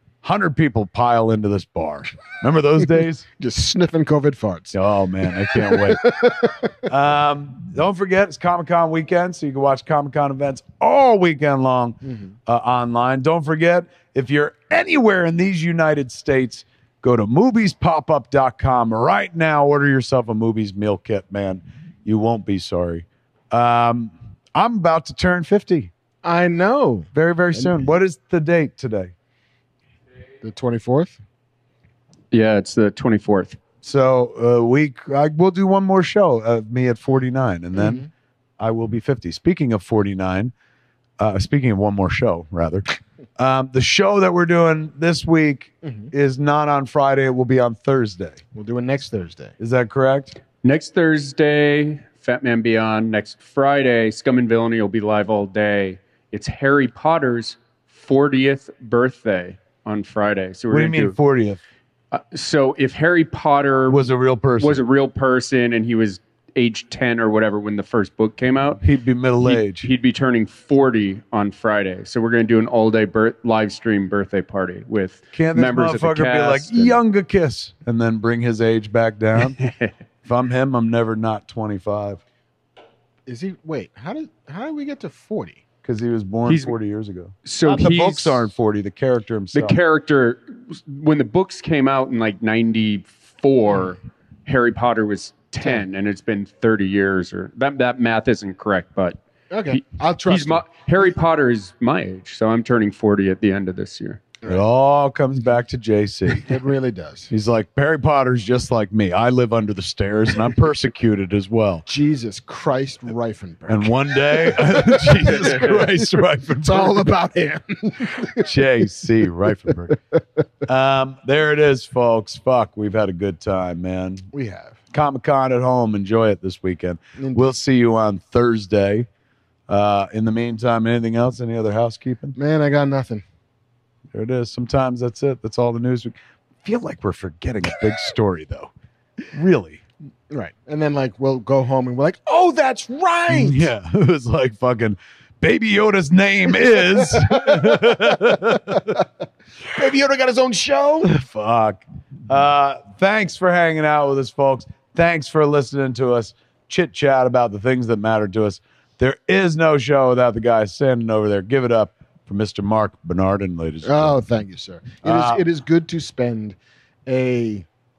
hundred people pile into this bar. Remember those days? Just sniffing COVID farts. Oh man, I can't wait. um, don't forget it's Comic Con weekend, so you can watch Comic Con events all weekend long uh, online. Don't forget if you're anywhere in these United States, go to moviespopup.com right now. Order yourself a movies meal kit, man. You won't be sorry. Um, I'm about to turn 50 I know. very, very soon. What is the date today? The 24th? Yeah, it's the 24th. So uh, we I, we'll do one more show of me at 49, and Mm-hmm. then I will be 50. Speaking of 49, uh, speaking of one more show, rather, um, the show that we're doing this week Mm-hmm. is not on Friday. It will be on Thursday. We'll do it next Thursday. Is that correct? Next Thursday, Fat Man Beyond. Next Friday, Scum and Villainy will be live all day. It's Harry Potter's 40th birthday on Friday. So we're What do you gonna mean 40th? do- so if Harry Potter was Was a real person. was a real person and he was age 10 or whatever when the first book came out, He'd be middle age. He, would be turning 40 on Friday. So we're going to do an all day birth, live stream birthday party with Can't this members of the motherfucker be like cast. and- younger kiss and then bring his age back down? if I'm him, I'm never not 25 Is he wait, how did how did we get to 40? because he was born He's- 40 years ago. so Not the he's- books aren't 40, the character the himself. character when the books came out in like 94 harry potter was 10 and it's been 30 years or that, that math isn't correct but Okay. He- I'll trust he's my, him. harry potter is my age so i'm turning 40 at the end of this year It all comes back to JC. It really does. He's like, Harry Potter's just like me. I live under the stairs and I'm persecuted as well. Jesus Christ Reifenberg. And one day, Jesus Christ, Reifenberg. it's all about him. JC Reifenberg. Um, there it is, folks. Fuck, we've had a good time, man. we have. Comic Con at home. Enjoy it this weekend. Indeed. We'll see you on Thursday. Uh, in the meantime, anything else? Any other housekeeping? Man, I got nothing. There it is. Sometimes that's it. That's all the news. We feel like we're forgetting a big story, though. Really. Right. And then like we'll go home and we're like, "Oh, that's right." Yeah, it was like fucking Baby Yoda's name is Baby Yoda got his own show. fuck. Uh, thanks for hanging out with us, folks. Thanks for listening to us chit chat about the things that matter to us. There is no show without the guy standing over there. Give it up for Mr. Mark Bernardin, ladies. and Oh, thank you, sir. It is Ah. it is good to spend a